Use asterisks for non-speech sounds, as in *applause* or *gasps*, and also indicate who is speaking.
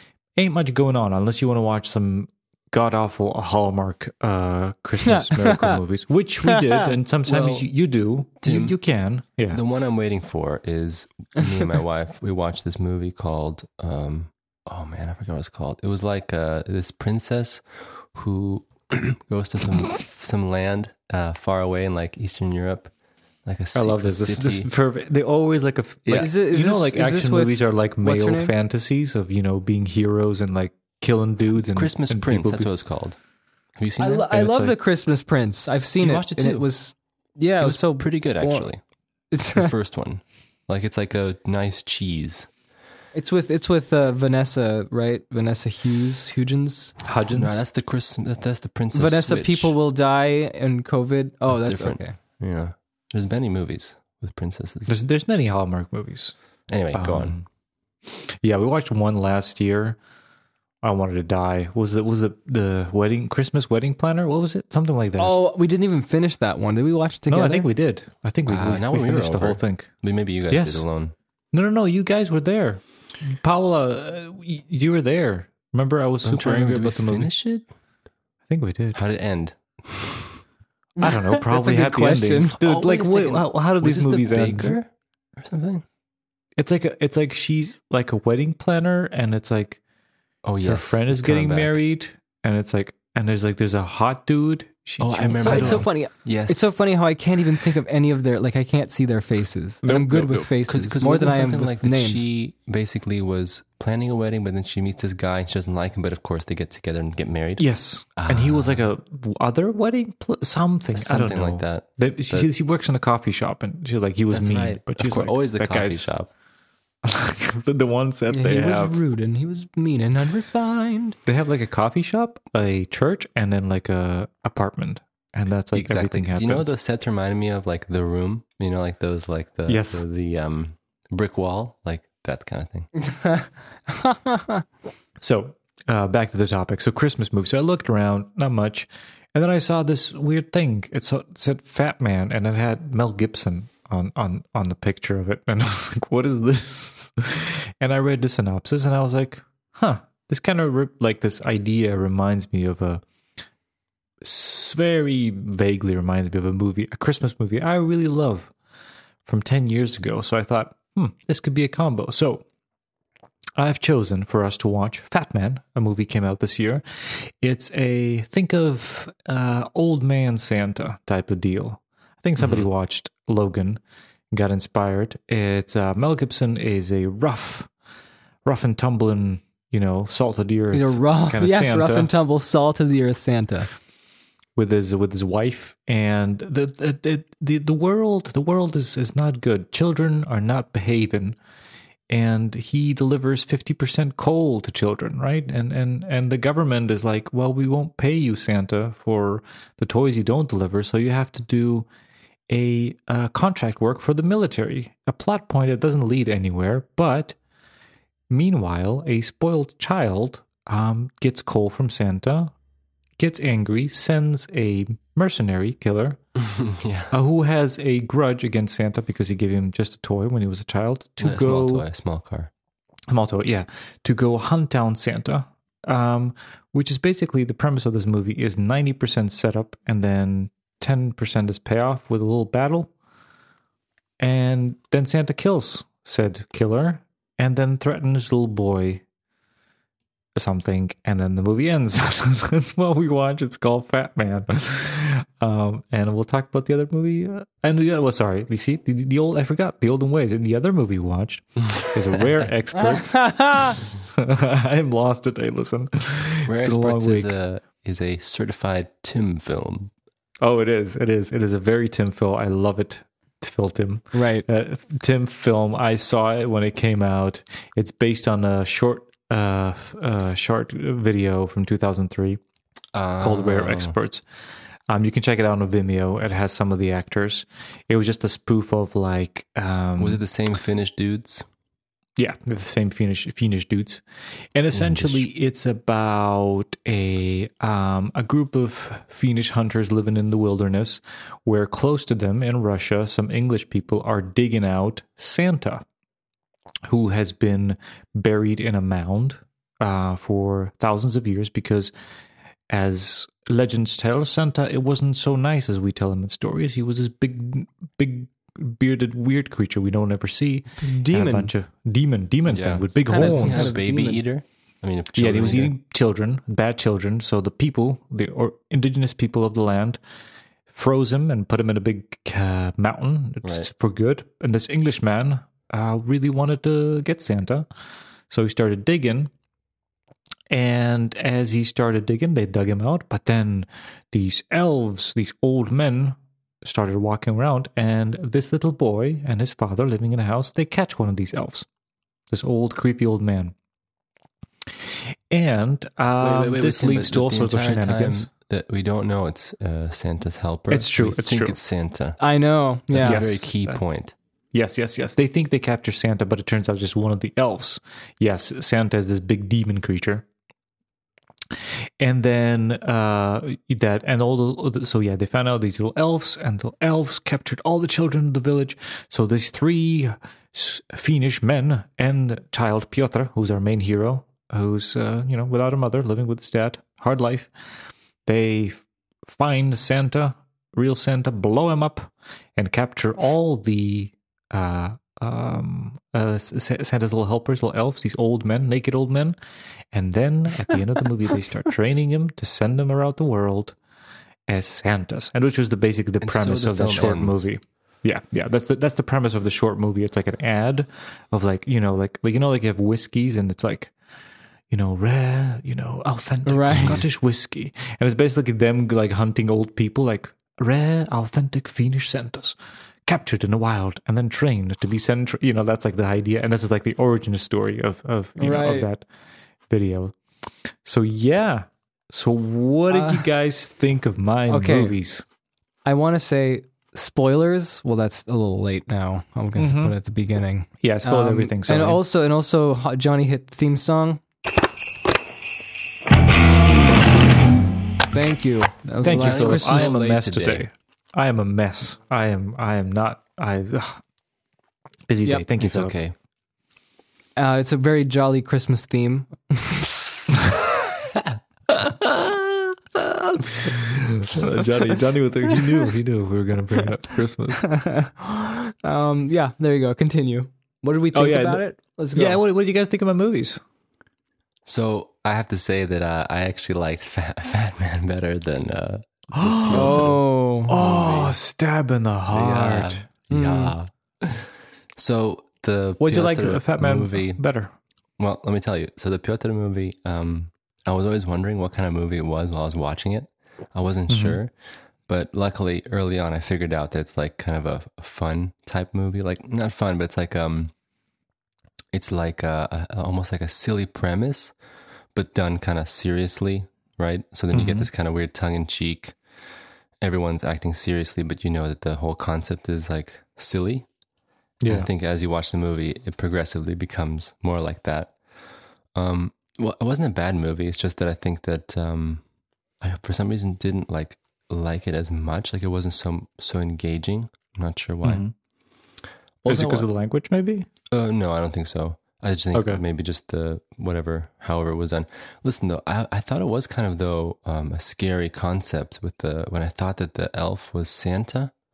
Speaker 1: Ain't much going on unless you want to watch some god awful Hallmark uh, Christmas
Speaker 2: *laughs*
Speaker 1: miracle movies, which we did, and sometimes
Speaker 2: Well,
Speaker 1: you, you do. you
Speaker 2: Tim,
Speaker 1: you can. Yeah.
Speaker 2: The one I'm waiting for is me and my wife. We watched this movie called, um, oh man, I forgot what it's called. It was like uh, this princess who *clears throat* goes to some
Speaker 1: *laughs*
Speaker 2: some land uh, far away in like Eastern Europe, like a
Speaker 1: I love
Speaker 2: secret
Speaker 1: this. This, this
Speaker 2: city.
Speaker 1: perfect. They always like a. f-
Speaker 2: Yeah.
Speaker 1: Like,
Speaker 3: Is it- is
Speaker 1: you know,
Speaker 3: this-
Speaker 1: like
Speaker 3: is this
Speaker 1: action
Speaker 3: with-
Speaker 1: movies are like
Speaker 3: what's her
Speaker 1: male
Speaker 3: name?
Speaker 1: fantasies of you know being heroes and like killing dudes and
Speaker 2: Christmas
Speaker 1: and
Speaker 2: Prince.
Speaker 1: people
Speaker 2: That's
Speaker 1: be-
Speaker 2: what it's called. Have you seen
Speaker 3: I,
Speaker 2: that?
Speaker 3: lo- I
Speaker 1: it's
Speaker 3: love
Speaker 1: like-
Speaker 3: the Christmas Prince. I've seen
Speaker 2: You
Speaker 3: it.
Speaker 2: watched it
Speaker 3: and
Speaker 2: too?
Speaker 3: it was yeah, it, was, so
Speaker 2: pretty good
Speaker 3: boring.
Speaker 2: actually.
Speaker 3: *laughs* It's *laughs*
Speaker 1: *laughs*
Speaker 2: The first one, like it's like a nice cheese.
Speaker 3: it's with it's with uh, Vanessa, right? Vanessa Hughes, Hugins.
Speaker 1: Hudgens.
Speaker 2: No, that's the Christmas. That's the princess.
Speaker 3: Vanessa,
Speaker 2: Switch.
Speaker 3: people will die and COVID. Oh,
Speaker 2: That's
Speaker 3: that's,
Speaker 2: different.
Speaker 3: okay.
Speaker 2: Yeah, there's many movies with princesses.
Speaker 1: there's there's many Hallmark movies.
Speaker 2: anyway, go on.
Speaker 1: Um, Yeah, we watched one last year. I wanted to die. Was it was it the wedding Christmas wedding planner? What was it? Something like that.
Speaker 3: Oh, we didn't even finish that one. Did we watch it
Speaker 1: no,
Speaker 3: together?
Speaker 1: I think we did. I think we,
Speaker 2: Wow,
Speaker 1: we,
Speaker 2: Ah, now
Speaker 1: we
Speaker 2: when we were
Speaker 1: finished the whole
Speaker 2: over.
Speaker 1: thing.
Speaker 2: But maybe you guys
Speaker 1: Yes.
Speaker 2: did alone.
Speaker 1: No, no, no. You guys were there. Paola, uh, y- you were there. Remember, I was
Speaker 2: I'm
Speaker 1: super
Speaker 2: trying to
Speaker 1: angry about the movie.
Speaker 2: finish it.
Speaker 1: I think we did.
Speaker 2: How did it end?
Speaker 1: I don't know. Probably
Speaker 3: good
Speaker 1: happy ending.
Speaker 3: question.
Speaker 1: dude.
Speaker 2: Oh,
Speaker 1: like,
Speaker 2: wait a
Speaker 1: wait,
Speaker 2: second.
Speaker 1: how, how do
Speaker 2: Was
Speaker 1: these
Speaker 2: this the
Speaker 1: movies end?
Speaker 2: baker or something?
Speaker 1: It's like a, it's like she's like a wedding planner, and it's like
Speaker 2: Oh yes,
Speaker 1: her friend
Speaker 2: it's
Speaker 1: is getting
Speaker 2: coming back.
Speaker 1: married, and it's like and there's like there's a hot dude. She,
Speaker 2: Oh,
Speaker 1: she-
Speaker 2: I remember
Speaker 3: So
Speaker 2: I
Speaker 3: it's so
Speaker 2: don't-
Speaker 3: funny.
Speaker 2: Yes,
Speaker 3: It's so funny how I can't even think of any of their like I can't see their faces. But I'm
Speaker 1: Nope,
Speaker 3: good
Speaker 1: nope,
Speaker 3: with
Speaker 1: nope.
Speaker 3: faces
Speaker 2: because
Speaker 3: more than I am with
Speaker 2: like that
Speaker 3: names.
Speaker 2: She basically was planning a wedding, but then she meets this guy and she doesn't like him. But of course, they get together and get married.
Speaker 1: yes, and he was like a other wedding pl- something, I don't
Speaker 2: something
Speaker 1: know.
Speaker 2: like that.
Speaker 1: But she, she works in a coffee shop, and she like he was
Speaker 2: That's
Speaker 1: mean,
Speaker 2: right.
Speaker 1: but
Speaker 2: Of
Speaker 1: she's
Speaker 2: course,
Speaker 1: like,
Speaker 2: always the
Speaker 1: that
Speaker 2: coffee
Speaker 1: guy's-
Speaker 2: shop.
Speaker 1: *laughs* the, the ones that
Speaker 3: Yeah,
Speaker 1: they
Speaker 3: he
Speaker 1: have.
Speaker 3: was rude and he was mean and unrefined.
Speaker 1: They have like a coffee shop, a church, and then like a apartment, and that's like
Speaker 2: exactly.
Speaker 1: everything happens.
Speaker 2: Do you know what those sets reminded me of like the room? You know, like those like the
Speaker 1: Yes.
Speaker 2: the, the, um brick wall, like that kind of thing.
Speaker 1: So uh, back to the topic. So Christmas movies. So I looked around, not much, And then I saw this weird thing. It saw- it said Fat Man, and it had Mel Gibson on on on the picture of it. *laughs* And I was like, "What is this?" *laughs* And I read the synopsis, and I was like, "Huh, this kind of re- like this idea reminds me of a." s- Very vaguely reminds me of a movie, a Christmas movie I really love from 10 years ago. So I thought, hmm, this could be a combo. So I've chosen for us to watch Fat Man, a movie came out this year. It's a think of uh, old man Santa type of deal. I think somebody
Speaker 3: Mm-hmm.
Speaker 1: watched Logan, got inspired. It's uh, Mel Gibson is a rough, rough and tumbling, you know, salt of the
Speaker 3: *laughs*
Speaker 1: earth.
Speaker 3: He's a rough,
Speaker 1: kinda
Speaker 3: yes, rough
Speaker 1: Santa
Speaker 3: and tumble, salt of the earth Santa.
Speaker 1: with his with his wife and the the the, the, the world the world is, is not good children are not behaving and he delivers 50% coal to children right and and and the government is like well we won't pay you santa for the toys you don't deliver so you have to do a uh, contract work for the military a plot point that doesn't lead anywhere but meanwhile a spoiled child um, gets coal from santa gets angry, sends a mercenary killer
Speaker 2: *laughs* yeah.
Speaker 1: uh, who has a grudge against Santa because he gave him just a toy when he was a child to
Speaker 2: A
Speaker 1: go
Speaker 2: small toy, a small car.
Speaker 1: small toy, yeah, to go hunt down Santa. Um, which is basically the premise of this movie is ninety percent setup and then ten percent is payoff with a little battle, and then Santa kills said killer and then threatens little boy something, and then the movie ends. *laughs* That's what we watch. It's called Fat Man, *laughs* um, and we'll talk about the other movie. uh, And the other, well, sorry, you see the, the old I forgot the olden ways. And the other movie we watched is a rare expert. I am lost today. Listen,
Speaker 2: Rare
Speaker 1: been a long
Speaker 2: Exports is
Speaker 1: week.
Speaker 2: a, is a certified Tim film.
Speaker 1: oh, it is, it is, it is a very Tim Phil. I love it, Phil Tim.
Speaker 3: Right.
Speaker 1: Uh, Tim film. I saw it when it came out. It's based on a short, uh, f- uh, short video from 2003 called Rare
Speaker 2: Oh.
Speaker 1: Experts. Um, you can check it out on Vimeo. It has some of the actors. It was just a spoof of like um,
Speaker 2: Was it the same Finnish dudes?
Speaker 1: Yeah, with the same Finnish Finnish dudes, and essentially it's about a um, a group of Finnish hunters living in the wilderness, where close to them in Russia, some English people are digging out Santa, who has been buried in a mound uh, for thousands of years because. As legends tell, Santa it wasn't so nice as we tell him in stories. He was this big, big bearded weird creature we don't ever see and a
Speaker 3: Demon.
Speaker 1: bunch of demon, demon thing with big
Speaker 3: Kind of-
Speaker 1: horns.
Speaker 3: yeah,
Speaker 2: Kind of baby
Speaker 3: demon.
Speaker 2: eater. I mean, if
Speaker 1: yeah, he was
Speaker 2: children-
Speaker 1: eating children, bad children. So the people, the or indigenous people of the land, froze him and put him in a big uh, mountain just
Speaker 2: Right.
Speaker 1: for good. And this Englishman uh, really wanted to get Santa, so he started digging. And as he started digging, they dug him out. But then these elves, these old men, started walking around, and this little boy and his father living in a house, they catch one of these elves, this old creepy old man. And um,
Speaker 2: Wait, wait, wait,
Speaker 1: this
Speaker 2: Tim,
Speaker 1: leads
Speaker 2: but
Speaker 1: to
Speaker 2: the
Speaker 1: all sorts of
Speaker 2: entire time
Speaker 1: shenanigans.
Speaker 2: That we don't know it's uh, Santa's helper.
Speaker 1: It's true,
Speaker 2: We
Speaker 1: it's
Speaker 2: think
Speaker 1: true.
Speaker 2: it's Santa.
Speaker 3: I know.
Speaker 2: That's
Speaker 3: Yeah.
Speaker 2: a very
Speaker 1: Yes.
Speaker 2: key point.
Speaker 1: Yes, yes, yes. They think they capture Santa, but it turns out just one of the elves. Yes, Santa is this big demon creature. And then uh, that, and all the so yeah, they found out these little elves, and the elves captured all the children of the village. So these three s- Finnish men and child Piotr, who's our main hero, who's uh, you know without a mother, living with his dad, hard life. They f- find Santa, real Santa, blow him up, and capture all the uh, um, uh, S- S- Santa's little helpers, little elves, these old men, naked old men. And then at the end of the movie, they start training him to send him around the world as Santas, and which was the basic the
Speaker 2: And so
Speaker 1: premise
Speaker 2: the
Speaker 1: of the
Speaker 2: film
Speaker 1: short
Speaker 2: ends.
Speaker 1: movie. Yeah, yeah, that's the that's the premise of the short movie. It's like an ad of like you know like like you know like you have whiskeys and it's like you know rare you know authentic
Speaker 3: Right.
Speaker 1: Scottish whiskey, and it's basically them like hunting old people like rare authentic Finnish Santas captured in the wild and then trained to be sent. You know that's like the idea, and this is like the origin story of of you know
Speaker 3: Right.
Speaker 1: of that video. So yeah. So what did you guys think of my
Speaker 3: Uh, okay.
Speaker 1: movies?
Speaker 3: I want to say spoilers. Well, that's a little late now. I'm going to put it at the beginning.
Speaker 1: Yeah, I spoiled
Speaker 3: Um,
Speaker 1: everything. Sorry.
Speaker 3: And also, and also, ho- Johnny hit theme song. Thank you. That was
Speaker 1: Thank
Speaker 3: the
Speaker 1: you,
Speaker 3: last
Speaker 1: Philip.
Speaker 3: Christmas
Speaker 1: I am a
Speaker 2: late
Speaker 1: mess
Speaker 2: today.
Speaker 1: today. I am a mess. I am. I am not. I ugh. busy
Speaker 3: Yep.
Speaker 1: day. Thank you,
Speaker 2: It's
Speaker 1: Philip.
Speaker 2: okay.
Speaker 3: Uh, it's a very jolly Christmas theme.
Speaker 1: Uh, Johnny, *laughs* Johnny, with the, he knew. He knew we were going to bring it up to Christmas.
Speaker 3: Um, yeah, there you go. Continue. What did we think
Speaker 1: Oh, yeah,
Speaker 3: about
Speaker 1: the-
Speaker 3: it? Let's go.
Speaker 1: yeah. What, what do you guys think of my *gasps* movies?
Speaker 2: So I have to say that uh, I actually liked *laughs* Fat, Fat Man better than uh,
Speaker 3: oh,
Speaker 1: Oh, stab in the
Speaker 2: the, uh,
Speaker 1: heart.
Speaker 2: Yeah. So the
Speaker 1: Mm. What'd you like,
Speaker 2: Piotr
Speaker 1: the Fat Man
Speaker 2: movie?
Speaker 1: better?
Speaker 2: Well, let me tell you. So the Piotr movie, um, I was always wondering what kind of movie it was while I was watching it. I wasn't sure, but luckily early on I figured out that it's like kind of a, a fun type movie. Like not fun, but it's like um, it's like a, a, almost like a silly premise, but done kind of seriously, right? So then you get this kind of weird tongue in cheek. Everyone's acting seriously, but you know that the whole concept is like silly. And I think as you watch the movie, it progressively becomes more like that. Um, well, it wasn't a bad movie. It's just that I think that um, I for some reason didn't like like it as much. Like it wasn't so so engaging. I'm not sure why.
Speaker 1: Mhm. Is
Speaker 2: Also,
Speaker 1: it because of the language? Maybe.
Speaker 2: uh, no, I don't think so. I just think
Speaker 1: Okay.
Speaker 2: maybe just the whatever, however it was done. Listen though, I, I thought it was kind of though um, a scary concept with the when I thought that the elf was Santa.